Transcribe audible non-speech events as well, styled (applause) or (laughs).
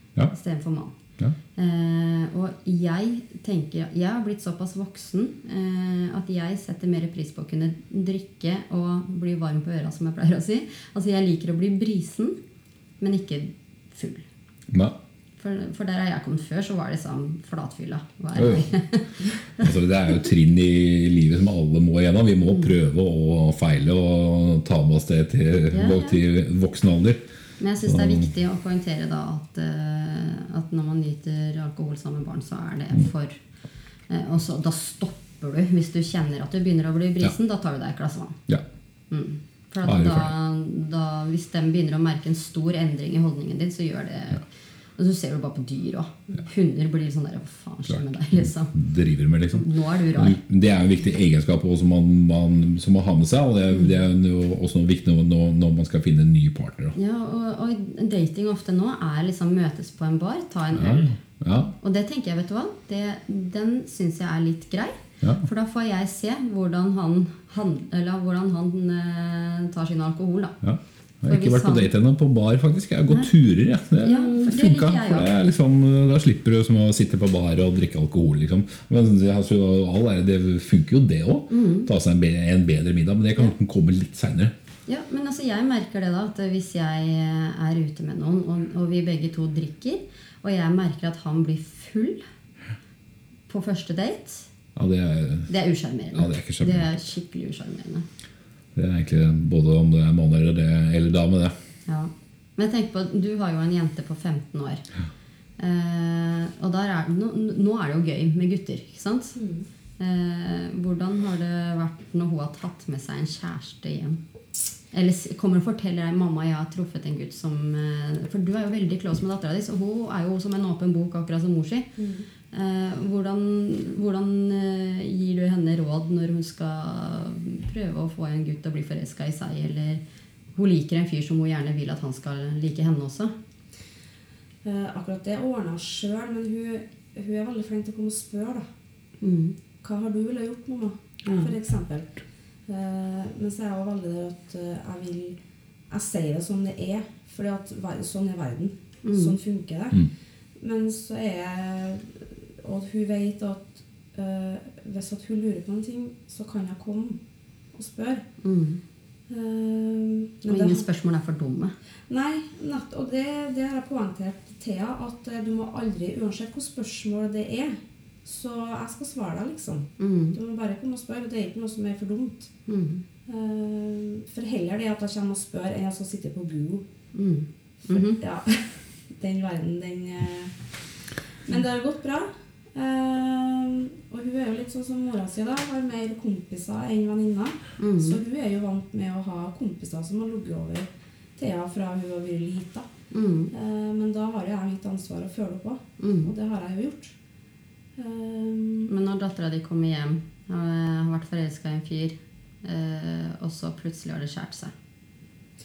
Ja. istedenfor mann. Ja. Eh, og jeg tenker Jeg har blitt såpass voksen eh, at jeg setter mer pris på å kunne drikke og bli varm på øra, som jeg pleier å si. Altså Jeg liker å bli brisen, men ikke full. Ja. For, for der jeg kom før, så var det sånn flatfylla. Det? (laughs) Altså, det er jo trinn i livet som alle må gjennom. Vi må prøve og feile og ta med oss det til, Ja, ja. til voksen alder. Men jeg syns det er viktig å poengtere da at, eh, at når man nyter alkohol sammen med barn, så er det for eh, Og så da stopper du hvis du kjenner at du begynner å bli brisen. Da tar du deg et glass vann. Ja. Mm. For Da da, hvis de begynner å merke en stor endring i holdningen din, så gjør det Og så ser du bare på dyr òg. Hunder blir sånn der Hva faen skjer med deg? liksom Driver med, liksom. Nå er du rar. Det er en viktig egenskap også som man, man, som man har med seg. Og det er, det er også noe viktig når, når man skal finne en ny partner. Da. Ja, og, og dating ofte nå er liksom møtes på en bar, ta en øl. Ja. Og det tenker jeg, vet du hva, det, den syns jeg er litt grei. Ja. For da får jeg se hvordan han, han, hvordan han eh, tar sin alkohol. da. Jeg har ikke vært på date ennå, på bar faktisk. Jeg har gått turer. Jeg. Det Ja, det funka. liksom, da slipper du som å sitte på bar og drikke alkohol. Liksom. Men det, det funker jo, det òg. Mm. Ta seg en, en bedre middag. Men det kan komme litt seinere. Ja, men altså jeg merker det da, at hvis jeg eh, er ute med noen, og, og vi begge to drikker, og jeg merker at han blir full på første date, Ja, det, er, det er usjarmerende. Ja, det er. Det er skikkelig usjarmerende. Det er egentlig både om det er mann eller, det, eller dame, det. Ja. Men jeg tenker på, du har jo en jente på 15 år. Eh, og der er, nå, nå er det jo gøy med gutter, ikke sant? Eh, hvordan har det vært når hun har tatt med seg en kjæreste hjem? Eller kommer og forteller deg mamma jeg har truffet en gutt som eh, For du er jo veldig close med dattera di, så hun er jo som en åpen bok, akkurat som mor si. Eh, hvordan hvordan eh, gir du henne råd når hun skal prøve å få en gutt til å bli forelska i seg, eller hun liker en fyr som hun gjerne vil at han skal like henne også? Eh, akkurat det ordna hun sjøl, men hun, hun er veldig flink til å komme og spørre. da. Mm. Hva har du ville gjort, mamma? For eksempel. Eh, men så er jeg også veldig der at eh, jeg vil Jeg sier det som det er, for sånn er verden. Mm. Sånn funker det. Mm. Men så er jeg Og hun vet at uh, hvis at hun lurer på noen ting, så kan jeg komme og spørre. Mm. Uh, Og ingen det- spørsmål er for dumme. Nei, nett, og det, det har jeg poengtert til Thea, at eh, du må aldri, uansett hvor spørsmål det er, så jeg skal svare deg, liksom. Mm. Du må bare komme og spørre. Det er ikke noe som er for dumt. Mm. Uh, for heller det at jeg kommer og spør, enn jeg skal sitte på Google. Mm. For, Mhm. ja, (laughs) den verden, den Men det har gått bra. Eh, og hun er jo litt sånn som mora si, da. Har mer kompiser enn venninner. Mm. Så hun er jo vant med å ha kompiser som har ligget over Thea fra hun har vært lita. Mm. Eh, men da har jo jeg mitt ansvar å følge på, Mm. og det har jeg jo gjort. Eh, Men når dattera di kommer hjem, og eh, har vært forelska i en fyr, eh, og så plutselig har det skjært seg